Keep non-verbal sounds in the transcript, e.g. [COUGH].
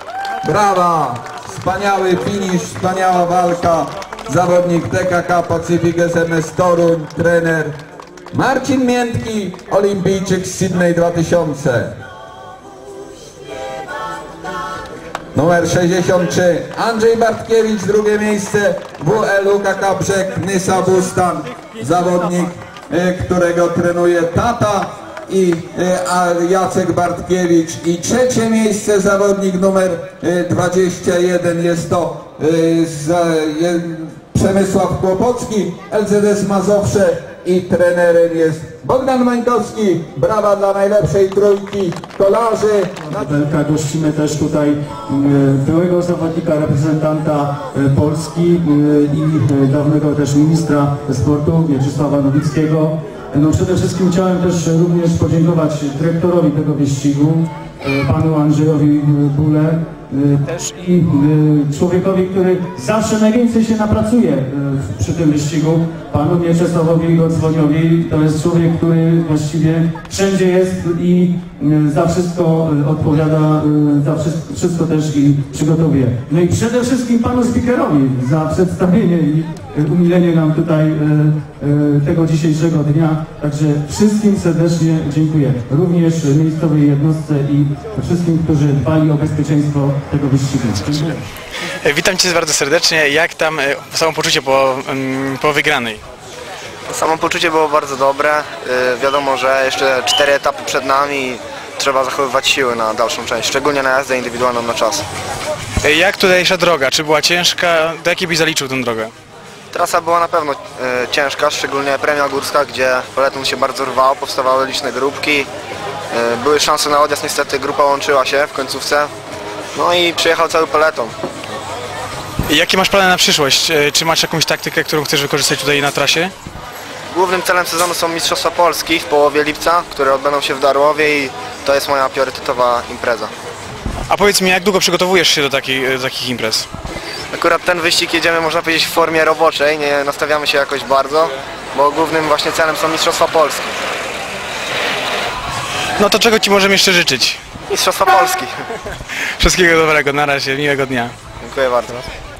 Brawa, wspaniały finisz, wspaniała walka. Zawodnik TKK Pacific SMS Toruń, trener Marcin Miętki, olimpijczyk z Sydney 2000. Numer 63 Andrzej Bartkiewicz, drugie miejsce. WL UKK Nysa Bustan, zawodnik, e, którego trenuje tata i a Jacek Bartkiewicz. I trzecie miejsce zawodnik numer e, 21 jest to Przemysław Kłopocki, LZS Mazowsze i trenerem jest Bogdan Mańkowski. Brawa dla najlepszej trójki kolarzy. Belka gościmy też tutaj m, byłego zawodnika, reprezentanta e, Polski m, i e, dawnego też ministra sportu Mieczysława Nowickiego. No przede wszystkim chciałem też również podziękować dyrektorowi tego wyścigu, e, panu Andrzejowi e, Bule, e, też i e, człowiekowi, który zawsze najwięcej się napracuje e, przy tym wyścigu, panu Mieczysławowi Gocwoniowi. To jest człowiek, który właściwie wszędzie jest i za wszystko odpowiada, za wszystko, też i przygotowuje. No i przede wszystkim panu speakerowi za przedstawienie i umilenie nam tutaj tego dzisiejszego dnia. Także wszystkim serdecznie dziękuję. Również miejscowej jednostce i wszystkim, którzy dbali o bezpieczeństwo tego wyścigu. Dziękuję. E, Witam Cię bardzo serdecznie. Jak tam e, samopoczucie po, mm, po wygranej? Samopoczucie było bardzo dobre. Yy, wiadomo, że jeszcze cztery etapy przed nami i trzeba zachowywać siły na dalszą część, szczególnie na jazdę indywidualną na czas. E, Jak tutejsza droga? Czy była ciężka? Do jakiej byś zaliczył tę drogę? Trasa była na pewno ciężka, szczególnie premia górska, gdzie peleton się bardzo rwał, powstawały liczne grupki. Były szanse na odjazd, niestety grupa łączyła się w końcówce. No i przyjechał cały peleton. I Jakie masz plany na przyszłość? E, Czy masz jakąś taktykę, którą chcesz wykorzystać tutaj na trasie? Głównym celem sezonu są Mistrzostwa Polski w połowie lipca, które odbędą się w Darłowie i to jest moja priorytetowa impreza. A powiedz mi, jak długo przygotowujesz się do takiej, e, takich imprez? Akurat ten wyścig jedziemy, można powiedzieć, w formie roboczej, nie nastawiamy się jakoś bardzo, bo głównym właśnie celem są Mistrzostwa Polski. No to czego Ci możemy jeszcze życzyć? Mistrzostwa Polski. [LAUGHS] Wszystkiego dobrego, na razie, miłego dnia. Dziękuję bardzo.